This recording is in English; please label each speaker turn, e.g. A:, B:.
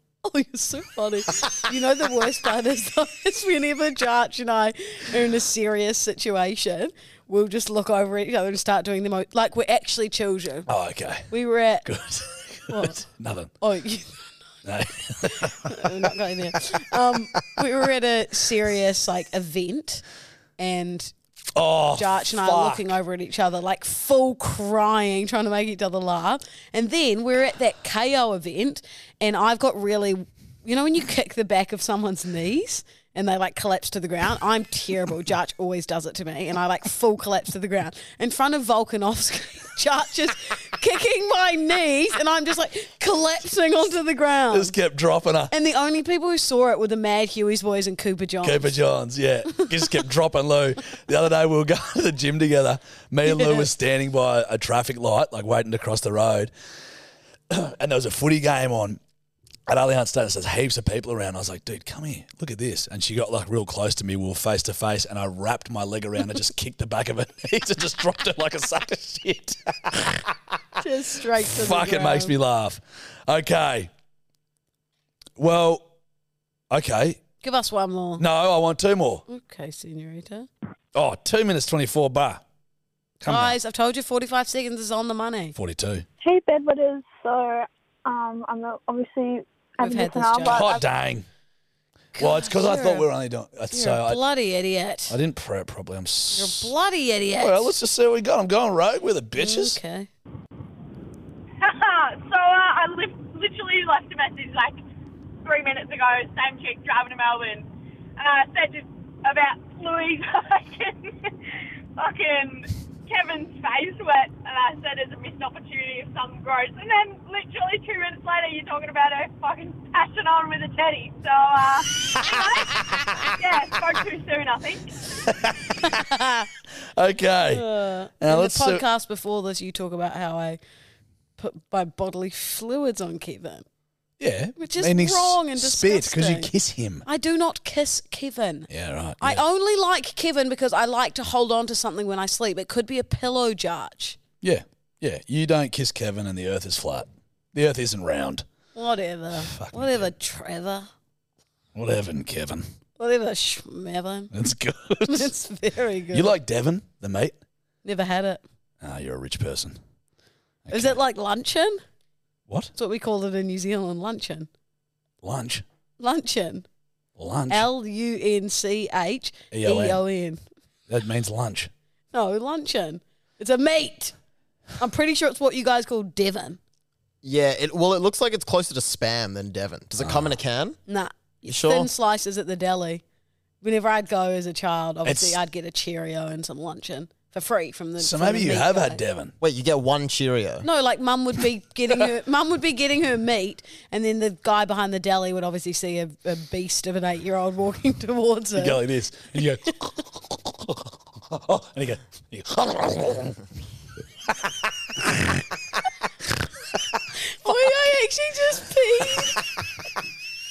A: Oh, you're so funny. you know the worst part is though, is whenever Jarch and I are in a serious situation, we'll just look over at each other and start doing the most like we're actually children.
B: Oh, okay.
A: We were at
B: Good.
A: What?
B: Nothing.
A: Oh, you,
B: No.
A: we're not going there. Um, we were at a serious like event, and
B: Oh,
A: Jarch and I are looking over at each other, like full crying, trying to make each other laugh. And then we're at that KO event, and I've got really, you know, when you kick the back of someone's knees and they like collapse to the ground, I'm terrible. Jarch always does it to me, and I like full collapse to the ground in front of Volkanovski. Jarch is kicking my knees, and I'm just like collapsing onto the ground.
B: Just kept dropping her.
A: And the only people who saw it were the Mad Huey's boys and Cooper John.
B: Cooper Johns, yeah. Just kept dropping Lou. The other day we were going to the gym together. Me and Lou
A: Yeah.
B: were standing by a traffic light, like waiting to cross the road. and there was a footy game on at Allianz Stadium. There's heaps of people around. I was like, dude, come here. Look at this. And she got like real close to me. We were face to face. And I wrapped my leg around and just kicked the back of her knees and just dropped her like a sack of shit.
A: Just straight to the
B: Fuck, it makes
A: ground.
B: me laugh. Okay. Well, okay.
A: Give us one more.
B: No, I want two more.
A: Okay, senorita.
B: Oh, two minutes 24 bar. Come on.
A: Guys, I've told you 45 seconds is on the money.
B: 42.
C: Hey, bedwetters. So, um, I'm not- obviously at
A: We've had
C: this
A: this
C: now,
A: joke.
C: but
B: Hot
C: I've-
B: Oh, dang. well, it's because I
A: you're
B: thought
A: a-
B: we were only doing. uh,
A: You're
B: so
A: a
B: I,
A: bloody idiot.
B: I didn't prep properly. I'm so.
A: You're a bloody idiot.
B: Well, let's just see what we got. I'm going rogue with it, bitches.
A: Okay.
D: so uh, I li- literally left a message like three minutes ago, same chick driving to Melbourne, and I said just about Louis fucking, fucking Kevin's face wet, and I said it's a missed opportunity if something grows. And then literally two minutes later, you're talking about her fucking passing on with a teddy. So, uh, anyway, yeah, spoke too soon, I think.
B: Okay.
A: Uh,
B: now
A: in
B: let's
A: the
B: see.
A: podcast before this, you talk about how I put my bodily fluids on Kevin.
B: Yeah.
A: Which is
B: meaning s-
A: wrong and
B: spit because you
A: disgusting.
B: kiss him.
A: I do not kiss Kevin.
B: Yeah, right.
A: I only like Kevin because I like to hold on to something when I sleep. It could be a pillow jarch.
B: Yeah. Yeah. You don't kiss Kevin and the earth is flat. The earth isn't round.
A: Whatever. Whatever, Trevor.
B: Whatever, Kevin.
A: Whatever, schmever.
B: That's good.
A: it's very good.
B: You like Devon, the mate?
A: Never had it.
B: Ah, you're a rich person.
A: Is it like luncheon?
B: What?
A: That's what we call it in New Zealand, luncheon.
B: Lunch.
A: Luncheon.
B: Lunch.
A: L U N C H E
B: E-O-N.
A: O N.
B: That means lunch.
A: No, luncheon. It's a meat. I'm pretty sure it's what you guys call Devon.
E: Yeah, it well, it looks like it's closer to spam than Devon. Does it
B: Ah.
E: come in a can?
A: Nah.
E: You sure?
A: Thin slices at the deli. Whenever I'd go as a child, obviously
E: It's-
A: I'd get a Cheerio and some luncheon for free from the.
E: So
A: from the
E: maybe you
A: meat
E: have
A: guy.
E: had Devon. Wait, you get one Cheerio.
A: No, like mum would be getting her mum would be getting her meat, and then the guy behind the deli would obviously see a, a beast of an eight year old walking towards
B: You
A: her.
B: go like this, and you go, and you go, you go.
A: Oh, I actually just peed.